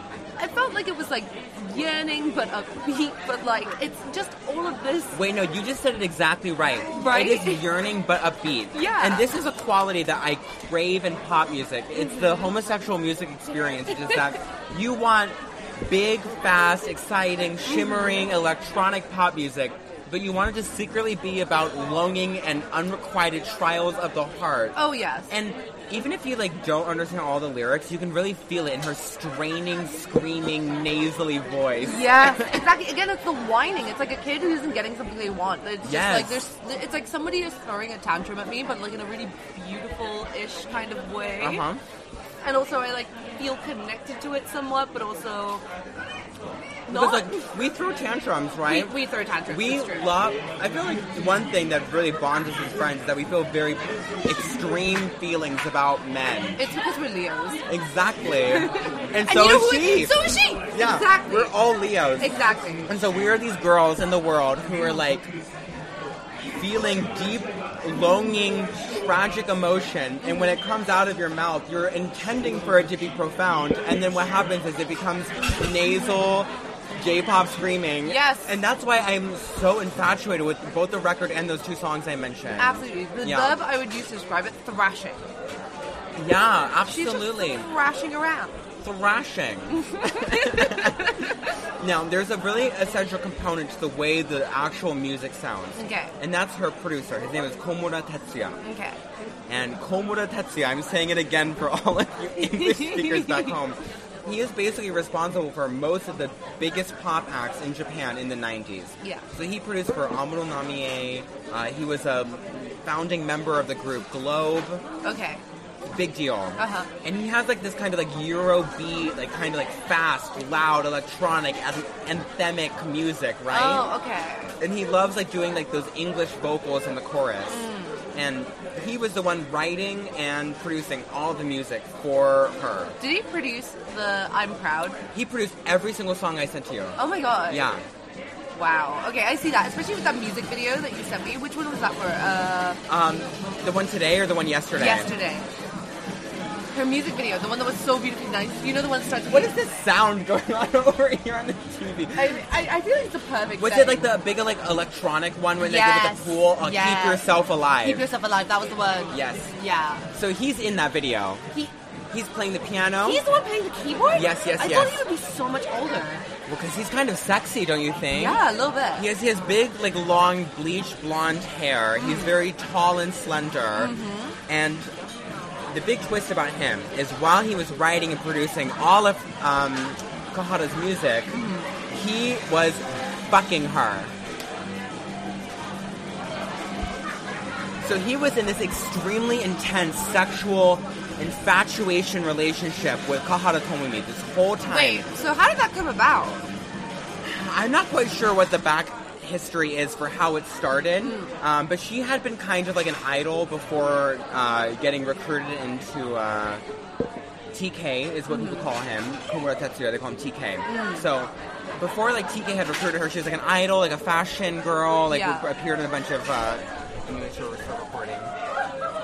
I felt like it was like yearning but upbeat, but like it's just all of this. Wait, no, you just said it exactly right. Right? It is yearning but upbeat. Yeah. And this is a quality that I crave in pop music. It's the homosexual music experience, which is that you want big, fast, exciting, Mm-hmm. shimmering electronic pop music, but you want it to secretly be about longing and unrequited trials of the heart. Oh yes. And even if you like don't understand all the lyrics, you can really feel it in her straining, screaming, nasally voice. Yeah, exactly. Again, it's the whining. It's like a kid who isn't getting something they want. It's just Yes. like there's. It's like somebody is throwing a tantrum at me, but like in a really beautiful-ish kind of way. Uh huh. And also, I like feel connected to it somewhat, but also Because not. like we throw tantrums, right? we, we throw tantrums. We it's true. love. I feel like one thing that really bonds us as friends is that we feel very extreme feelings about men. It's because we're Leos. Exactly. And and so you know is who she. So is she. yeah, Exactly. we're all Leos. exactly. And so we are these girls in the world who are like feeling deep, longing, tragic emotion, and when it comes out of your mouth, you're intending for it to be profound, and then what happens is it becomes nasal. J-pop screaming. Yes. And that's why I'm so infatuated with both the record and those two songs I mentioned. Absolutely. The Yeah. verb I would use to describe it: thrashing. Yeah, She's absolutely. just thrashing around. thrashing. now, there's a really essential component to the way the actual music sounds. Okay. And that's her producer. His name is Komura Tetsuya. Okay. And Komura Tetsuya, I'm saying it again for all of you English speakers back home. he is basically responsible for most of the biggest pop acts in Japan in the 90s. Yeah. So he produced for Amuro Namie. Uh, he was a founding member of the group Globe. Okay. Big deal. Uh-huh. And he has like this kind of like Eurobeat, like kind of like fast, loud, electronic, an- anthemic music, right? Oh, okay. and he loves like doing like those English vocals in the chorus. Mm. And he was the one writing and producing all the music for her. Did he produce the I'm Proud? He produced every single song I sent to you. Oh my god. Yeah. Wow. Okay, I see that. Especially with that music video that you sent me. Which one was that for? Uh, Um, the one today or the one yesterday? yesterday. Her music video, the one that was so beautifully nice. You know the one that starts with What is this sound going on over here on the TV? I, I, I feel like it's the perfect was setting. it like the big like electronic one when they did Yes. at the pool? Uh, Yes. Keep yourself alive. Keep Yourself Alive, that was the word. Yes. Yeah. so he's in that video. He, He's playing the piano. he's the one playing the keyboard? Oh. Yes, yes, I yes. thought he would be so much older. Well, because he's kind of sexy, don't you think? Yeah, a little bit. He has, he has big, like long, bleached blonde hair. He's very tall and slender. And the big twist about him is while he was writing and producing all of um, Kahara's music, he was fucking her. So he was in this extremely intense sexual infatuation relationship with Kahara Tomomi this whole time. Wait, so how did that come about? I'm not quite sure what the back history is for how it started, um, but she had been kind of like an idol before uh, getting recruited into. Uh, TK is what people call him. Komura Tetsuya, they call him TK. So before like TK had recruited her, she was like an idol, like a fashion girl, like Yeah. who appeared in a bunch of. Uh, I'm not sure we're still recording.